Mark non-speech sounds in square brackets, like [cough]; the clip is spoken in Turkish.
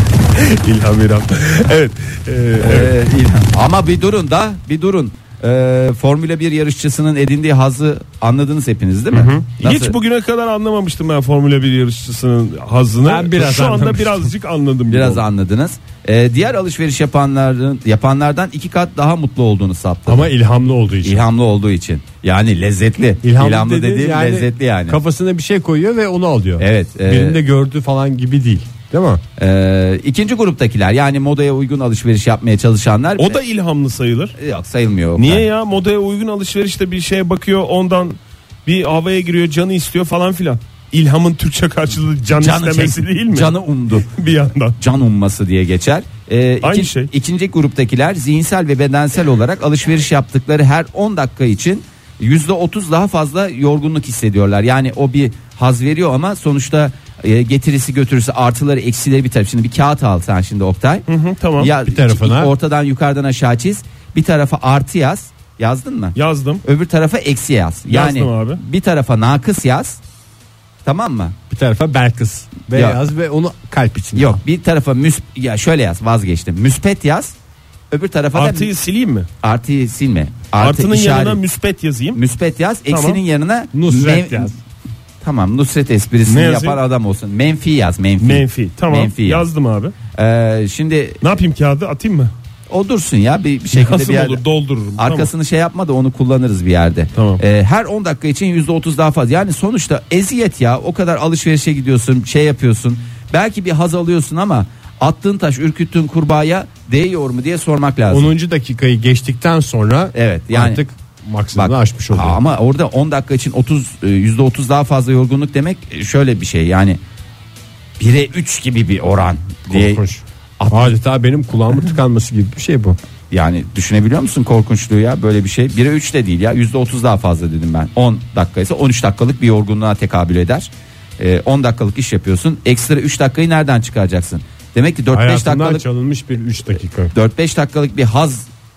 İlham İlham. evet. Ee, e, ilham. ama bir durun da bir durun. e, Formula 1 yarışçısının edindiği hazı anladınız hepiniz değil mi? Hiç bugüne kadar anlamamıştım ben Formula 1 yarışçısının hazını. Ben biraz Şu anda anlamıştım. birazcık anladım. Biraz bunu. anladınız. E, diğer alışveriş yapanların yapanlardan iki kat daha mutlu olduğunu saptadı. Ama ilhamlı olduğu için. İlhamlı olduğu için. Yani lezzetli. İlhamlı, dediği dediğim yani lezzetli yani. Kafasına bir şey koyuyor ve onu alıyor. Evet, e- Birinde gördü falan gibi değil. Değil mi? Ee, ikinci gruptakiler yani modaya uygun alışveriş yapmaya çalışanlar. O da ilhamlı sayılır. yok sayılmıyor. o Niye kadar. ya modaya uygun alışverişte bir şeye bakıyor ondan bir havaya giriyor canı istiyor falan filan. İlhamın Türkçe karşılığı can istemesi çekti. değil mi? Canı umdu. [laughs] bir yandan. Can umması diye geçer. Ee, Aynı ikin- şey. İkinci gruptakiler zihinsel ve bedensel olarak alışveriş yaptıkları her 10 dakika için %30 daha fazla yorgunluk hissediyorlar. Yani o bir haz veriyor ama sonuçta e, getirisi götürüsü artıları eksileri bir taraf. Şimdi bir kağıt al sen şimdi Oktay. Hı hı, tamam Ya, bir tarafına. Ortadan yukarıdan aşağı çiz. Bir tarafa artı yaz. Yazdın mı? yazdım. öbür tarafa eksi yaz. Yazdım Yani abi. bir tarafa nakıs yaz. Tamam mı? Bir tarafa Belkıs. Beyaz ve onu kalp içinde. Yok bir tarafa müs ya şöyle yaz vazgeçtim. Müspet yaz. Öbür tarafa Artıyı da sileyim mi? artıyı silme. Artı Artının işaret- yanına müspet yazayım. müspet yaz. Tamam. Eksinin yanına Nusret mev- yaz. Tamam Nusret Ne esprisini yazayım? yapar adam olsun. Menfi yaz menfi. Menfi. Tamam Menfi yaz. yazdım abi. Ee, şimdi Ne yapayım kağıdı atayım mı? o dursun ya bir, bir şekilde Nasıl bir yerde. olur doldururum. Arkasını şey yapma da onu kullanırız bir yerde. Tamam. Ee, her 10 dakika için %30 daha fazla. Yani sonuçta eziyet ya. O kadar alışverişe gidiyorsun, şey yapıyorsun. Belki bir haz alıyorsun ama attığın taş, ürküttüğün kurbağaya değiyor mu diye sormak lazım. 10. dakikayı geçtikten sonra Evet, yani- artık maksimumunu Bak, aşmış oluyor. ha, ama orada 10 dakika için 30 e, %30 daha fazla yorgunluk demek e, şöyle bir şey. Yani 1'e 3 gibi bir oran diye Korkunç. Adeta benim kulağımın tıkanması gibi bir şey bu. Yani düşünebiliyor musun korkunçluğu ya böyle bir şey. 1'e 3 de değil ya %30 daha fazla dedim ben. 10 dakika ise 13 dakikalık bir yorgunluğa tekabül eder. Ee, 10 dakikalık iş yapıyorsun. Ekstra 3 dakikayı nereden çıkaracaksın? Demek ki 4-5 Hayatından dakikalık çalınmış bir 3 dakika. 4-5 dakikalık bir haz